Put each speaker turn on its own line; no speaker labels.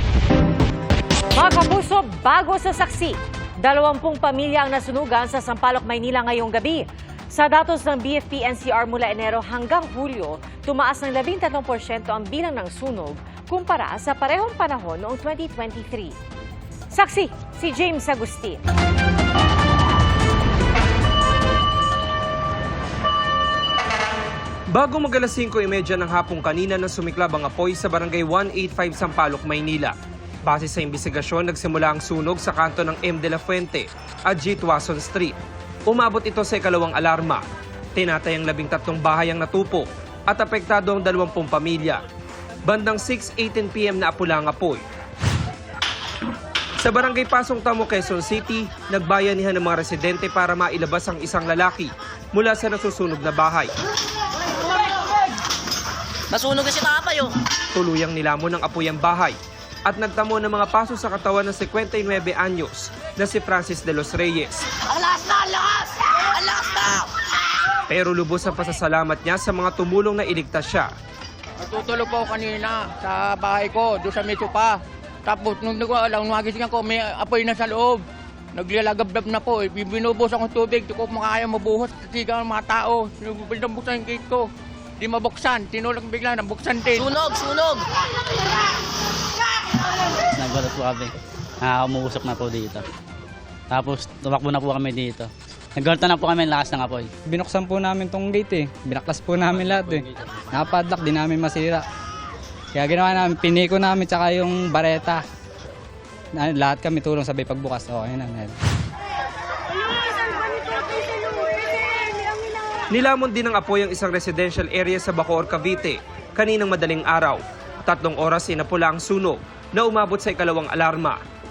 Mga kapuso, bago sa saksi, dalawampung pamilya ang nasunugan sa Sampaloc, Maynila ngayong gabi. Sa datos ng BFP NCR mula Enero hanggang Hulyo, tumaas ng 13% ang bilang ng sunog kumpara sa parehong panahon noong 2023. Saksi, si James Agustin.
Bago mag alas 5.30 ng hapong kanina na sumiklab ang apoy sa barangay 185 Sampaloc, Maynila. Base sa imbestigasyon, nagsimula ang sunog sa kanto ng M. de la Fuente at G. Tuason Street. Umabot ito sa ikalawang alarma. Tinatayang labing tatlong bahay ang natupo at apektado ang dalawampung pamilya. Bandang 6.18pm na apula ang apoy. Sa barangay Pasong Tamo, Quezon City, nagbayanihan ng mga residente para mailabas ang isang lalaki mula sa nasusunog na bahay.
Nasunog na si Tapay oh.
Tuluyang nilamon ng apoy ang bahay at nagtamo ng mga paso sa katawan ng 59 anyos na si Francis de los Reyes.
Ang lakas na! Ang lakas! Ang lakas na!
Pero lubos ang pasasalamat niya sa mga tumulong na iligtas siya.
Natutulog po ako kanina sa bahay ko, doon sa Metro pa. Tapos nung nung alam, magising ako, may apoy na sa loob. Naglalagabdab na po, eh. binubos akong tubig, di ko makaya mabuhos kasi ang mga tao. Binubuksan yung gate ko. Di mabuksan, tinulak bigla, nabuksan din.
Sunog! Sunog!
Nagulat po kami. Nakakamuusok na po dito. Tapos tumakbo na po kami dito. Naggalta na po kami ang lakas ng apoy.
binuksan po namin tong gate eh. Binaklas po namin lahat eh. Nakapadlock, di namin masira. Kaya ginawa namin, piniko namin tsaka yung bareta. Na, lahat kami tulong sabay pagbukas. Oh, ayun na. ayun.
Nilamon din ng apoy ang isang residential area sa Bacoor, Cavite kaninang madaling araw. Tatlong oras inapula ang sunog na umabot sa ikalawang alarma.